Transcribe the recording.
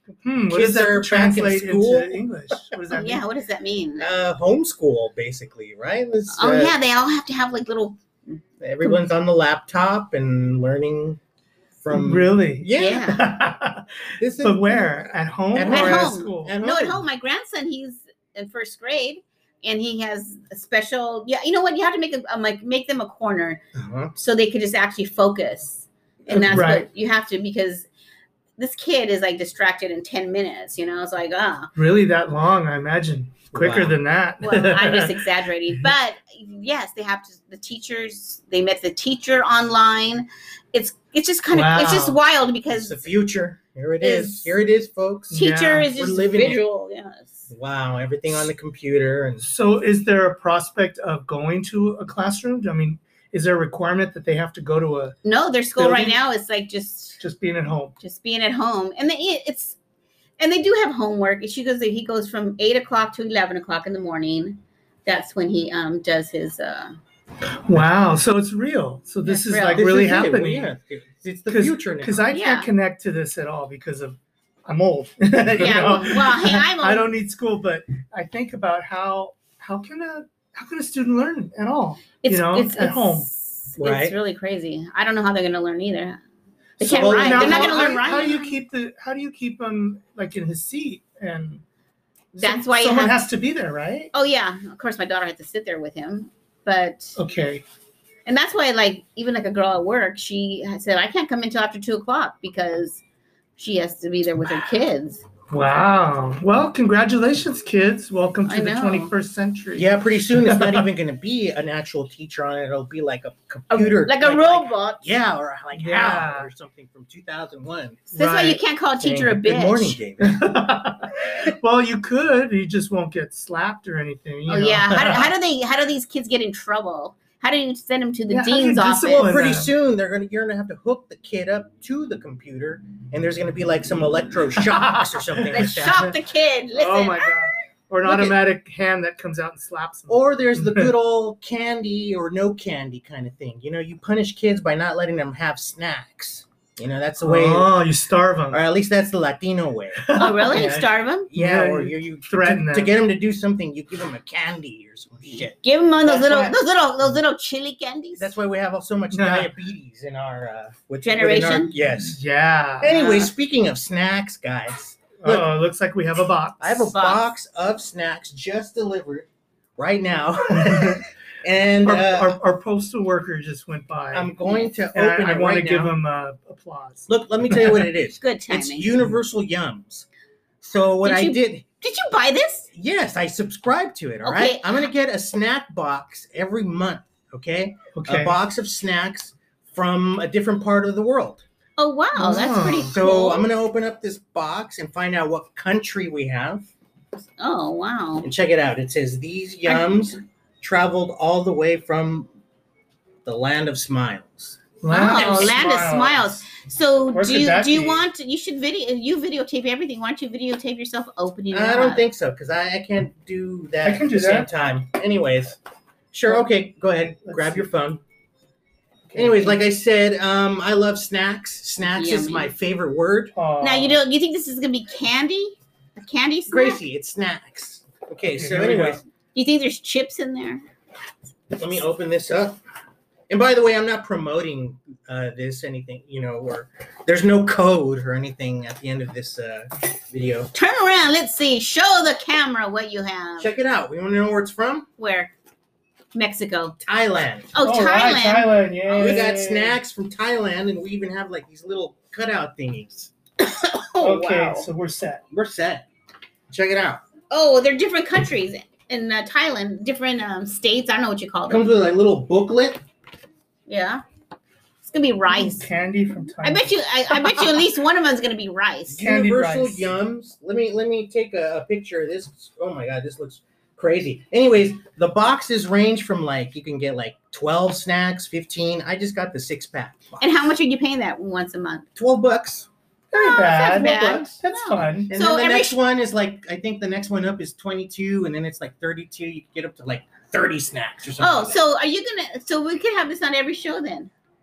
Hmm, what Kids does are that back in translate school? into English? What does that mean? Oh, yeah, what does that mean? Uh, homeschool, basically, right? It's, oh uh, yeah, they all have to have like little. Everyone's on the laptop and learning from. Really? Yeah. Yeah. This is but where? At home At or home. at At home. school? At No, at home, my grandson, he's in first grade, and he has a special. Yeah, you know what? You have to make a um, like make them a corner Uh-huh. so they could just actually focus. And that's Right. what you have to because this kid is like distracted in 10 minutes, you know? It's like, oh, Really that long, I imagine. Quicker Wow. than that. well, I'm just exaggerating. But yes, they have to, the teachers, they met the teacher online. It's, it's just kind of, it's just Wow. wild It's because the future. Here it is. Is- Here it is, folks. teacher Yeah, is we're just living it. visual. Yes. Wow, everything on the computer and so, is there a prospect of going to a classroom? I mean, is there a requirement that they have to go to a No, their school right Building. now is like just just being at home? just being at home and they it- it's and they do have homework she goes he goes from eight o'clock to 11 o'clock in the morning that's when he um does his uh Wow. So it's real. So this That's is real. like This really is it. happening. Yeah, it's- it's the Cause, future now. Because I Yeah. can't connect to this at all because of I'm old. You yeah know? well, well, hey i'm I old. don't need school, but I think about how how can a how can a student learn at all? it's, know, it's, at home. it's, Right. it's really crazy i don't know how they're gonna learn either they So can't well, rhyme now they're not how- gonna learn how, rhyme how do you keep the how do you keep him like in his seat and That's some- why you someone have- has to be there, right? oh yeah of course my daughter had to sit there with him but Okay. and that's why like even like a girl at work she had said i can't come until after two o'clock because she has to be there with her kids Wow. Well, congratulations, kids. Welcome I to the know. 21st century. yeah, pretty soon it's not even going to be an actual teacher on it. It'll be like a computer, like a like- robot yeah, or like Hal Yeah. or something from 2001. So That's why you Right. can't call a teacher a Saying, bitch. Good morning, David. well, you could. You just won't get slapped or anything. you Oh know? yeah. How do, how do they? How do these kids get in trouble? How do you send them to the Yeah, how do you dean's office? discipline well, pretty Yeah. soon they're going to you're going to have to hook the kid up to the computer, and there's going to be like some electroshocks or something They like that. shock the kid. Listen. Oh my god. Or an Look at- automatic hand that comes out and slaps them. Or there's the good old candy or no candy kind of thing. You know, you punish kids by not letting them have snacks. You know, that's the way, Oh, you starve them. or at least that's the Latino way. oh really? Yeah. Starve them? Yeah, Yeah, or you, you you threaten to, to them. get them to do something, you give them a candy or some shit. Give them on That's those little, why- those little, those little chili candies. That's why we have so much Nah. diabetes in our uh, with, within our- Generation? yes. Yeah. Anyway, Uh. speaking of snacks, guys, Look. Oh, it looks like we have a box. I have a Box. box of snacks just delivered right now, and our, uh, our, our postal worker just went by. I'm going to and open I, I it want right to give now. him uh, applause. Look, let me tell you what it is. Good timing. It's Universal Yums. So what Did I you- did, Did you buy this? yes, I subscribed to it. All Okay. right? I'm gonna get a snack box every month. Okay, Okay. a box of snacks from a different part of the world. Oh wow, that's Wow. pretty cool. So I'm gonna open up this box and find out what country we have. oh wow. And check it out. It says these yums traveled all the way from the land of smiles. Land Oh, of land of smiles. So Where do could you that do you be? want? You should video. You videotape everything. Why don't you videotape yourself opening? it I don't up? think so because I, I can't do that I can at do the same that. time. Anyways, sure. Okay, go ahead. Let's grab see. your phone. Okay. Anyways, like I said, um, I love snacks. Snacks is Yummy. my favorite word. Oh. Now you don't. You think this is gonna be candy? A candy snack? Gracie, it's snacks. Okay, Okay, so here we go. anyways, You think there's chips in there? let me open this up. And by the way, I'm not promoting uh, this anything, you know, or there's no code or anything at the end of this uh, video. Turn around. Let's see. Show the camera what you have. Check it out. We want to know where it's from? Where? Mexico. Thailand. Oh, All right, Thailand. Thailand, yeah. We got snacks from Thailand, and we even have like these little cutout thingies. Oh, okay, wow. so we're set. We're set. Check it out. Oh, they're different countries in uh, Thailand, different um, states. I don't know what you call Comes them. with a little booklet. Yeah. gonna be rice. Candy from Thailand. I bet you. I, I bet you at least one of them's gonna be rice. Candy Universal rice. Yums. Let me let me take a, a picture of this. Oh my god, this looks crazy. Anyways, the boxes range from like you can get like 12 snacks, 15. I just got the six pack. box. And how much are you paying that once a month? 12 bucks. That ain't No, that's bad. not bad. That's, that's No. fun. And So then the every- next one is like I think the next one up is 22 and then it's like 32. You can get up to like 30 snacks or something. Oh, like that. so are you gonna? So we could have this on every show then.